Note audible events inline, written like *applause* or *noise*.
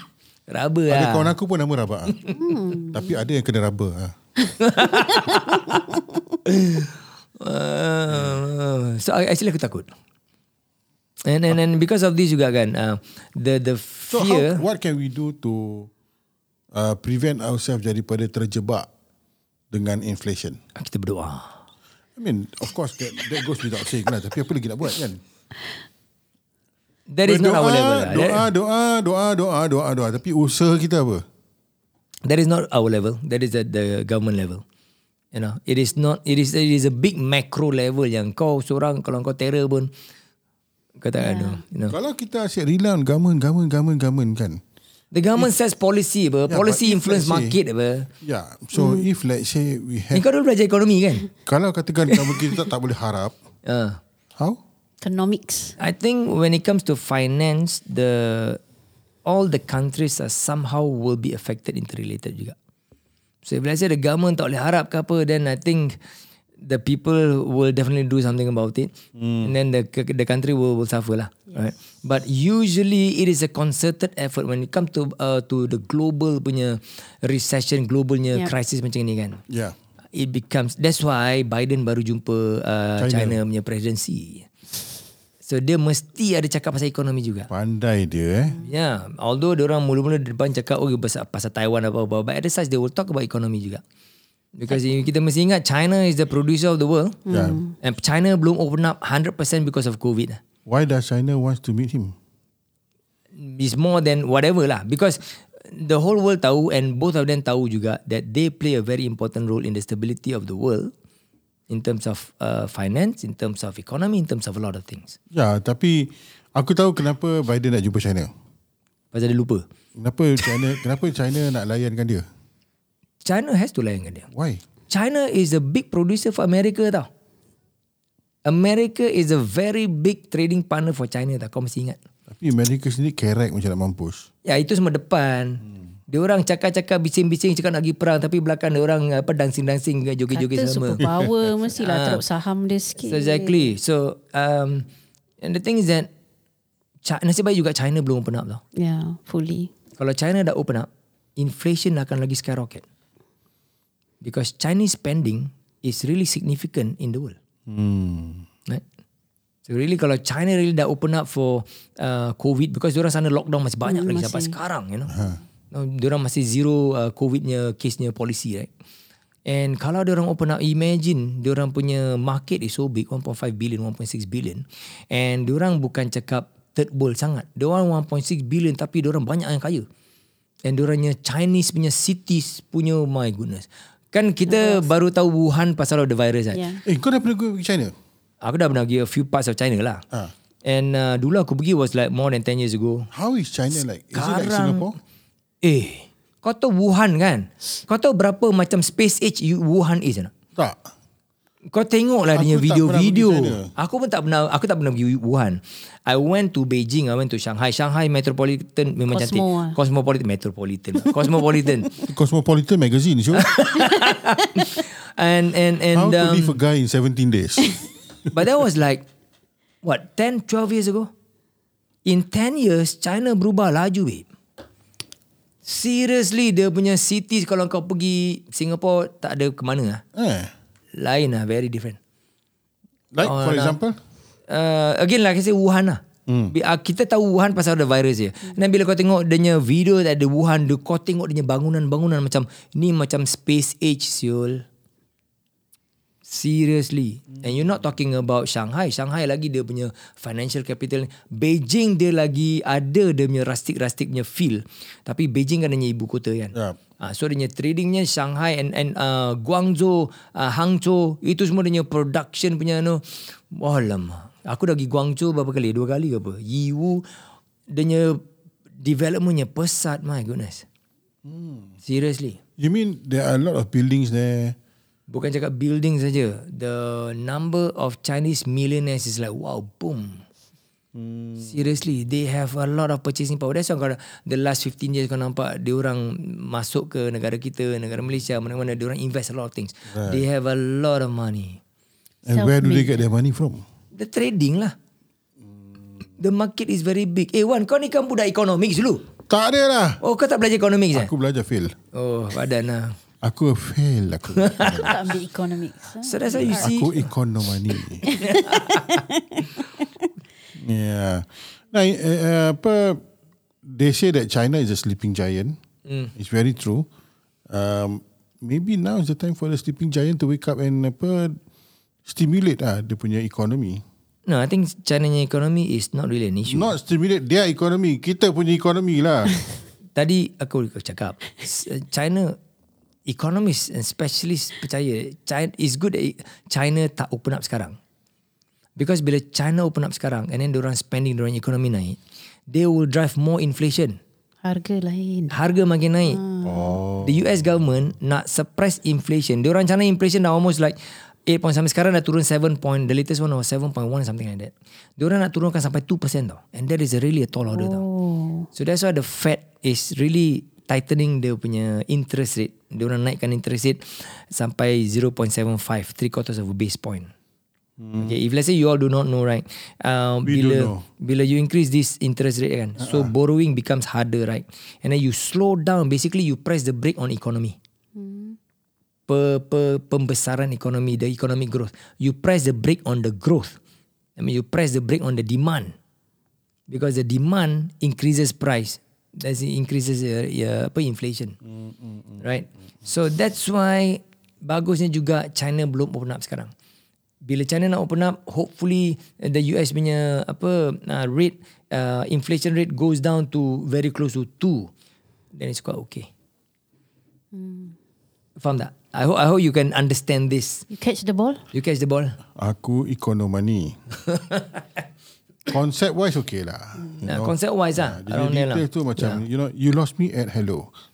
Raba Ada lah. kawan aku pun nama Raba'ah. Tapi ada yang kena raba. Ha. Uh, so I- actually aku takut. And and and because of this juga kan, uh, the the So fear. how, what can we do to uh, prevent ourselves daripada terjebak dengan inflation? Ah, kita berdoa. I mean, of course that, that goes without saying lah. Tapi apa lagi nak buat kan? That is not our level. doa, lah. That- doa, doa, doa, doa, doa. Tapi usaha kita apa? That is not our level. That is at the government level. You know, it is not. It is it is a big macro level yang kau seorang kalau kau terror pun kau tak yeah. aduh. You know, Kalau kita asyik rely on government, government, government, government kan? the government sets policy, apa. Yeah, policy but if influence let's say- market, apa. Yeah. Ya, So Hmm. if let's say we Ni have, kau dulu belajar ekonomi kan? kalau katakan government kita tak, tak boleh harap, Uh, how? Economics. I think when it comes to finance, the all the countries are somehow will be affected interrelated juga. So if let's say the government tak boleh harap ke apa, then I think the people will definitely do something about it, and then the the country will, will suffer lah, right? But usually it is a concerted effort when it comes to uh, to the global punya recession, globalnya Yeah. crisis macam ni kan Yeah. it becomes that's why Biden baru jumpa uh, China. China. China punya presidency. So dia mesti ada cakap pasal ekonomi juga. Pandai dia eh. Yeah, although orang mula-mula depan cakap oh pasal, pasal Taiwan apa apa but at the size they will talk about economy juga. Because kita mesti ingat China is the producer of the world. Yeah. And China belum open up 100% because of COVID. Why does China wants to meet him? It's more than whatever lah because the whole world tahu and both of them tahu juga that they play a very important role in the stability of the world in terms of uh, finance, in terms of economy, in terms of a lot of things. Ya, tapi aku tahu kenapa Biden nak jumpa China. Pasal dia lupa. Kenapa China *laughs* kenapa China nak layankan dia? China has to layankan dia. Why? China is a big producer for America tau. America is a very big trading partner for China tau. Kau mesti ingat. Tapi Amerika sendiri kerek macam nak mampus. Ya itu semua depan. Hmm. Dia orang cakap-cakap bising-bising cakap nak pergi perang tapi belakang dia orang apa dancing-dancing joget-joget sama. *laughs* Kata Ah. superpower mestilah teruk saham dia sikit. So exactly. So um, and the thing is that Chi- nasib baik juga China belum open up tau. Yeah, Ya, fully. Kalau China dah open up, inflation akan lagi skyrocket. Because Chinese spending is really significant in the world. Hmm. Right? So really kalau China really dah open up for uh, COVID because diorang sana lockdown masih banyak lagi sampai sekarang you know. No, diorang masih zero uh, COVID-nya case-nya policy right. And kalau diorang open up imagine diorang punya market is so big 1.5 billion 1.6 billion and diorang bukan cakap third world sangat. Diorang 1.6 billion tapi diorang banyak yang kaya. And diorangnya Chinese punya cities punya my goodness. Kan kita baru tahu Wuhan pasal the virus kan. Yeah. Eh, kau dah pernah pergi China? Aku dah pernah pergi a few parts of China lah. Ah. And uh, dulu aku pergi was like more than 10 years ago. How is China like? Is it like Sekarang- Singapore? Eh, kau tahu Wuhan kan? Kau tahu berapa macam space age you- Wuhan is tak? Tak. Kau tengok lah Aku tak dia punya pernah video-video. pergi China. Aku pun tak pernah aku tak pernah pergi Wuhan. I went to Beijing, I went to Shanghai. Shanghai Metropolitan memang Cosmo cantik. ah. Cosmopolitan Metropolitan. lah. Cosmopolitan. Cosmopolitan magazine, *laughs* sure. And and How and to um, leave a guy in 17 *laughs* days. But that was like what 10 12 years ago. In 10 years China berubah laju babe. Seriously dia punya cities kalau kau pergi Singapore tak ada ke mana ah. eh. Lain lah very different. Like Oh, for lah. example, Uh, again like I say Wuhan lah. Hmm. Kita tahu Wuhan pasal ada virus je. Hmm. Dan bila kau tengok dia punya video tak ada Wuhan, dia kau tengok dia punya bangunan-bangunan macam ni macam space age siul. Seriously. And you're not talking about Shanghai. Shanghai lagi dia punya financial capital. Beijing dia lagi ada dia punya rustic-rustic punya feel. Tapi Beijing kan hanya ibu kota kan. Yup. Ah, Ah, so dia punya tradingnya Shanghai and and uh, Guangzhou, uh, Hangzhou itu semua dia punya production punya anu. Wah lama. Aku dah pergi Guangzhou berapa kali? Dua kali ke apa? Yiwu dia punya developmentnya pesat my goodness. Hmm. Seriously. You mean there are a lot of buildings there? Bukan cakap building saja. The number of Chinese millionaires is like wow boom. Hmm. Seriously, they have a lot of purchasing power. That's why kalau the last 15 years kau nampak dia orang masuk ke negara kita, negara Malaysia, mana-mana dia orang invest a lot of things. Right. They have a lot of money. And where do they get their money from? The trading lah. Hmm. The market is very big. Eh Wan, kau ni kan budak economics dulu. Tak ada lah. Oh, kau tak belajar economics eh? Aku belajar fail. Oh, badan lah. Aku fail aku. *laughs* Aku tak ambil economics. ah. So that's why you see. aku ekonomi. *laughs* yeah. Nah, eh, eh, apa they say that China is a sleeping giant. Hmm. It's very true. Um, maybe now is the time for the sleeping giant to wake up and apa stimulate ah dia punya economy. No, I think China's economy is not really an issue. Not stimulate their economy. Kita punya economy *laughs* lah. Tadi aku cakap s- China economists and specialists percaya China is good that China tak open up sekarang. Because bila China open up sekarang and then diorang spending diorang economy naik, they will drive more inflation. Harga lain. Harga makin naik. Oh. The US government nak suppress inflation. Diorang rencana inflation dah almost like 8 point sampai sekarang dah turun 7 point. The latest one was 7.1 something like that. Diorang nak turunkan sampai 2% tau. And that is a really a tall order tau. So that's why the Fed is really tightening dia punya interest rate. Dia orang naikkan interest rate sampai 0.75, three quarters of a base point. Hmm. Okay, if let's say you all do not know right, uh, We bila don't know. Uh-huh. bila you increase this interest rate kan, uh-uh. so borrowing becomes harder right, and then you slow down. Basically, you press the brake on economy. Pe, pe, pembesaran ekonomi, the economic growth. You press the brake on the growth. I mean, you press the brake on the demand. Because the demand increases price. That's it increases uh, yeah, apa inflation. Right? So that's why bagusnya juga China belum open up sekarang. Bila China nak open up, hopefully uh, the US punya apa uh, rate uh, inflation rate goes down to very close to 2. Then it's quite okay. Faham tak? I hope I hope you can understand this. You catch the ball? You catch the ball? aku *laughs* ekonomi. Concept wise okay lah. You Nah, concept wise lah. Dia around punya there lah. detail tu macam you know you lost me at hello.